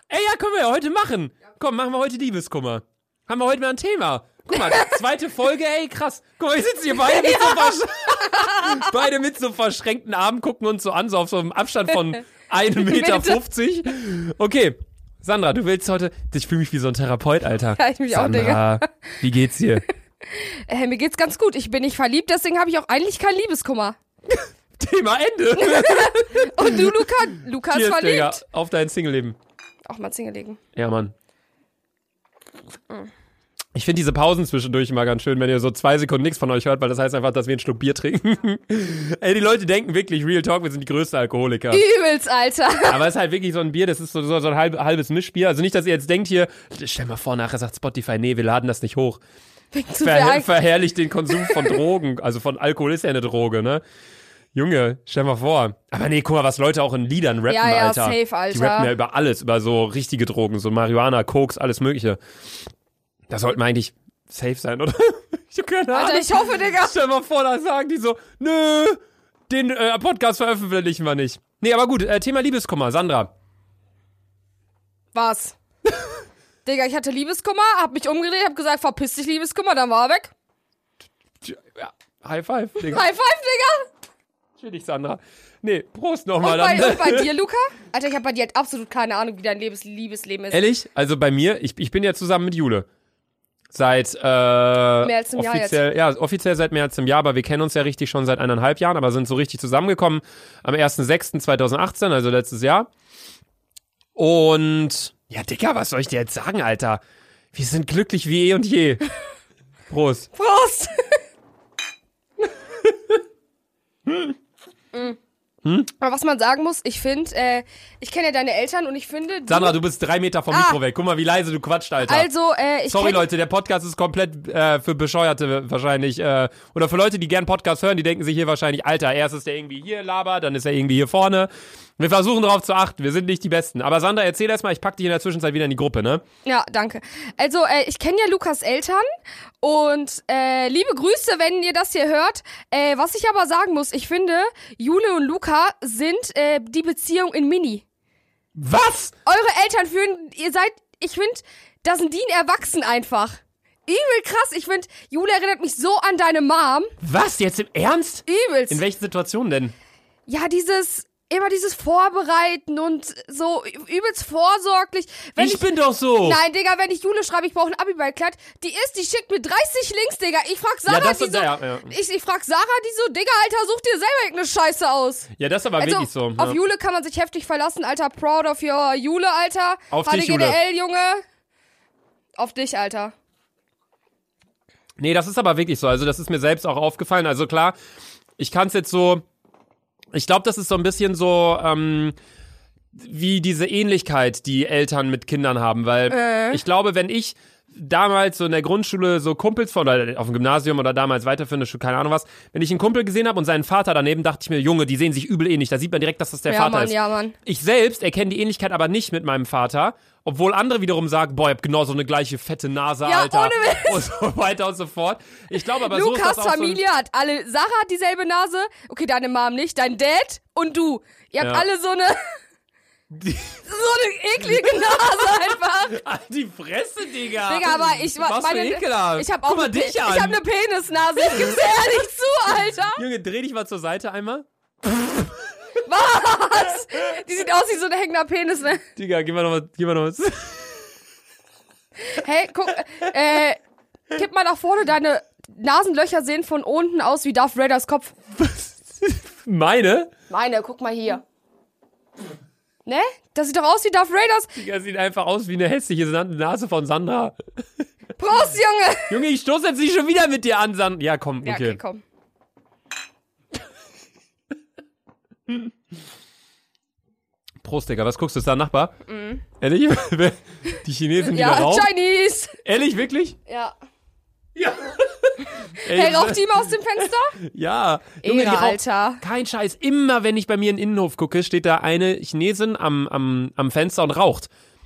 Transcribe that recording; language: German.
Ey, ja, können wir ja heute machen. Komm, machen wir heute Liebeskummer. Haben wir heute mal ein Thema. Guck mal, zweite Folge, ey, krass. Guck mal, wir sitzen hier beide mit, so, versch beide mit so verschränkten Armen, gucken uns so an, so auf so einem Abstand von 1,50 Meter. 50. Okay, Sandra, du willst heute... Ich fühle mich wie so ein Therapeut, Alter. Ja, ich mich auch, Sandra, wie geht's dir? Äh, mir geht's ganz gut. Ich bin nicht verliebt, deswegen habe ich auch eigentlich keinen Liebeskummer. Thema Ende. Und du, Luca, Luca ist Cheers, Digga, verliebt. auf dein Single-Leben. Auch mal Single legen. Ja, Mann. Ich finde diese Pausen zwischendurch immer ganz schön, wenn ihr so zwei Sekunden nichts von euch hört, weil das heißt einfach, dass wir einen Schluck Bier trinken. Ey, die Leute denken wirklich, Real Talk, wir sind die größten Alkoholiker. Übelst, Alter. Aber es ist halt wirklich so ein Bier, das ist so, so, so ein halb, halbes Mischbier. Also nicht, dass ihr jetzt denkt hier, stell mal vor, nachher sagt Spotify, nee, wir laden das nicht hoch. Wegen zu viel Verher Alkohol. verherrlicht den Konsum von Drogen. Also von Alkohol ist ja eine Droge, ne? Junge, stell mal vor. Aber nee, guck mal, was Leute auch in Liedern rappen, Ja, ja, Alter. safe, Alter. Die rappen ja über alles, über so richtige Drogen, so Marihuana, Koks, alles mögliche. Da sollten wir eigentlich safe sein, oder? Ich hab keine Ahnung. Alter, ich hoffe, Digga. Stell mal vor, da sagen die so, nö, den äh, Podcast veröffentlichen wir nicht. Nee, aber gut, äh, Thema Liebeskummer, Sandra. Was? Digga, ich hatte Liebeskummer, hab mich umgedreht, hab gesagt, verpiss dich, Liebeskummer, dann war er weg. Ja, High five, Digga. High five, Digga. Chill dich, Sandra. Nee, Prost nochmal. Und bei, dann- und bei dir, Luca? Alter, ich hab bei dir halt absolut keine Ahnung, wie dein Liebes Liebesleben ist. Ehrlich? Also bei mir, ich, ich bin ja zusammen mit Jule. Seit äh, mehr als einem Jahr offiziell, ja, offiziell seit mehr als einem Jahr, aber wir kennen uns ja richtig schon seit eineinhalb Jahren, aber sind so richtig zusammengekommen am 1.6.2018, also letztes Jahr. Und ja, Dicker, was soll ich dir jetzt sagen, Alter? Wir sind glücklich wie eh und je. Prost. Prost! Hm? Mhm. Mm. Aber was man sagen muss, ich finde, äh, ich kenne ja deine Eltern und ich finde, die, Sandra, du bist drei Meter vom Ah. Mikro weg. Guck mal, wie leise du quatscht, Alter. also äh, ich Sorry, kenn, Leute, der Podcast ist komplett äh, für Bescheuerte wahrscheinlich. Äh, oder für Leute, die gern Podcast hören, die denken sich hier wahrscheinlich, Alter, erst ist der irgendwie hier laber, dann ist er irgendwie hier vorne. Wir versuchen darauf zu achten, wir sind nicht die Besten. Aber Sandra, erzähl erst mal, ich pack dich in der Zwischenzeit wieder in die Gruppe, ne? Ja, danke. Also, äh, ich kenne ja Lukas Eltern und äh, liebe Grüße, wenn ihr das hier hört. Äh, was ich aber sagen muss, ich finde, Jule und Luca sind äh, die Beziehung in Mini. Was? Eure Eltern führen, ihr seid, ich finde, da sind die erwachsen einfach. Übel krass, ich finde, Jule erinnert mich so an deine Mom. Was? Jetzt im Ernst? Übelst. In welchen Situationen denn? ja, dieses, immer dieses Vorbereiten und so übelst vorsorglich. Wenn ich, bin doch so. Nein, Digga, wenn ich Jule schreibe, ich brauche ein Abiballkleid. Die ist, die schickt mir 30 Links, Digga. Ich frag Sarah, Ja, das die und- so. ja, ja. Ich, ich frag Sarah, die so, Digga, Alter, such dir selber irgendeine Scheiße aus. Ja, das ist aber Also, wirklich so. auf ja. Jule kann man sich heftig verlassen, Alter. Proud of your Jule, Alter. Auf dich, HDGDL, Junge. Auf dich, Alter. Nee, das ist aber wirklich so. Also, das ist mir selbst auch aufgefallen. Also klar, ich kann es jetzt so. Ich glaube, das ist so ein bisschen so ähm, wie diese Ähnlichkeit, die Eltern mit Kindern haben, weil Äh. ich glaube, wenn ich damals so in der Grundschule so Kumpels von oder auf dem Gymnasium oder damals weiterführende Schule, keine Ahnung was, wenn ich einen Kumpel gesehen habe und seinen Vater daneben, dachte ich mir, Junge, die sehen sich übel ähnlich. Da sieht man direkt, dass das der Ja, Vater Mann, ist. ja, Mann. Ich selbst erkenne die Ähnlichkeit aber nicht mit meinem Vater, obwohl andere wiederum sagen, boah, ihr habt genau so eine gleiche fette Nase, Ja, Alter. ohne Witz. Und so weiter und so fort. Ich glaube aber so ist Lukas das auch Familie hat alle. Sarah hat dieselbe Nase. Okay, deine Mom nicht. Dein Dad und du. Ihr habt Ja. alle so eine. Die- so eine eklige Nase einfach. so ein, die Fresse, Digga. Digga, aber ich war Was meine, für ekelhaft. ich habe auch Guck mal eine, dich ich an. habe eine Penisnase. Ich gib's dir ehrlich zu, Alter. Junge, dreh dich mal zur Seite einmal. Die sieht aus wie so ein hängender Penis. Ne? Digga, geh mal nochmal, geh mal nochmal. Hey, guck, äh, kipp mal nach vorne. Deine Nasenlöcher sehen von unten aus wie Darth Raiders Kopf. Meine? Meine, guck mal hier. Ne? Das sieht doch aus wie Darth Raiders. Digga, sieht einfach aus wie eine hässliche Sa- Nase von Sandra. Prost, Junge. Junge, ich stoße jetzt nicht schon wieder mit dir an, Sandra. Ja, komm, okay. Ja, okay, komm. Prost, Digga. Was guckst du? Ist da ein Nachbar? Ehrlich? Die Chinesen, die da Mhm. Ja, rauchen? Chinese. Ehrlich, wirklich? Ja. Ja. Ey, ne? Hey, raucht die mal aus dem Fenster? Ja. Junge, die Ehre, raucht- Alter. Kein Scheiß. Immer wenn ich bei mir in den Innenhof gucke, steht da eine Chinesin am, am, am Fenster und raucht.